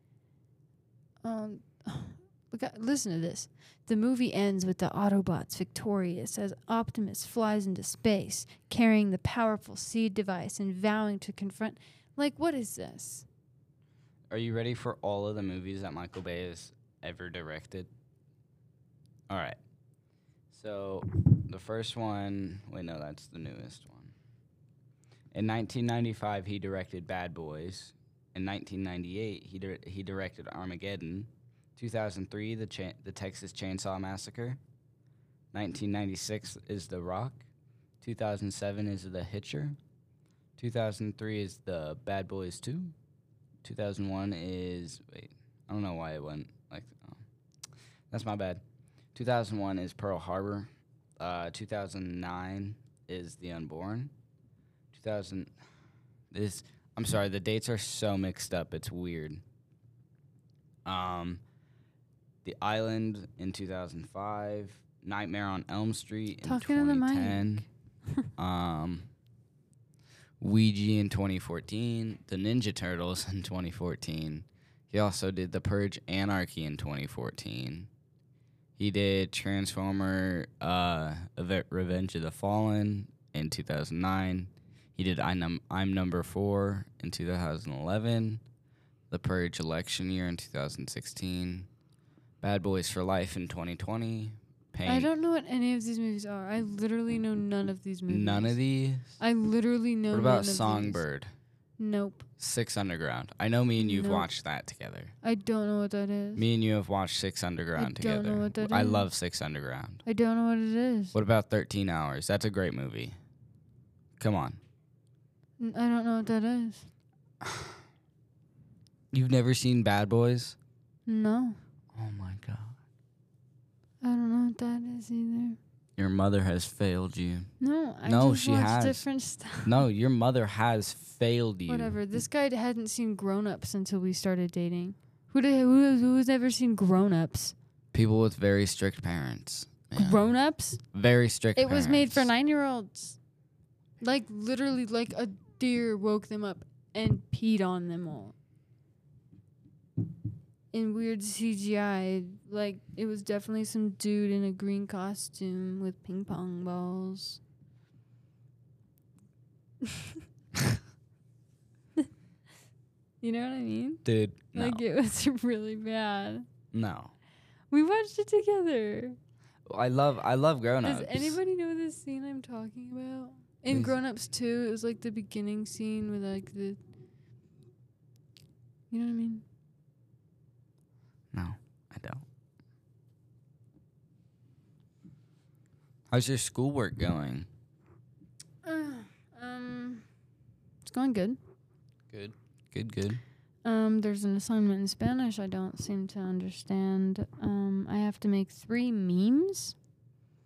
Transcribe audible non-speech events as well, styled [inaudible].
Um, [sighs] look at, listen to this. The movie ends with the Autobots victorious as Optimus flies into space, carrying the powerful seed device and vowing to confront. Like, what is this? Are you ready for all of the movies that Michael Bay has ever directed? All right. So the first one, wait, no, that's the newest one. In 1995, he directed Bad Boys. In 1998, he dir- he directed Armageddon. 2003, the cha- the Texas Chainsaw Massacre. 1996 is The Rock. 2007 is The Hitcher. 2003 is The Bad Boys 2. 2001 is wait, I don't know why it went like oh, that's my bad. 2001 is Pearl Harbor. Uh, 2009 is The Unborn. 2000 this I'm sorry, the dates are so mixed up. It's weird. Um, The Island in 2005, Nightmare on Elm Street in Talking to the mic. [laughs] 2010. um Ouija in 2014, The Ninja Turtles in 2014. He also did The Purge Anarchy in 2014. He did Transformer uh, Ave- Revenge of the Fallen in 2009. He did I num- I'm Number 4 in 2011. The Purge Election Year in 2016. Bad Boys for Life in 2020. Pain. I don't know what any of these movies are. I literally know none of these movies. None of these. I literally know. What none about of these. Songbird? Nope. Six Underground. I know me and you've Nope. watched that together. I don't know what that is. Me and you have watched Six Underground don't know together. what that I is. love Six Underground. I don't know what it is. What about 13 Hours? That's a great movie. Come on. N- I don't know what that is. You've never seen Bad Boys? No. Oh my God. I don't know what that is either. Your mother has failed you. No, I No, just she watch has. different stuff. [laughs] [laughs] No, your mother has failed you. Whatever. This guy hadn't seen Grown Ups until we started dating. Who did, who, who's never seen Grown Ups? People with very strict parents. Yeah. Grown Ups? Very strict It was made for parents. nine year olds. Like literally, like a deer woke them up and peed on them all. In weird CGI, like it was definitely some dude in a green costume with ping pong balls. [laughs] you know what I mean? Dude, no. Like it was [laughs] really bad. no. We watched it together. I love I love grown ups. Does anybody know this scene I'm talking about? In Please. Grown Ups 2, it was like the beginning scene with like the. You know what I mean? No, I don't. How's your schoolwork going? um, it's going good. Good. Good, good. Um, there's an assignment in Spanish I don't seem to understand. Um, I have to make three memes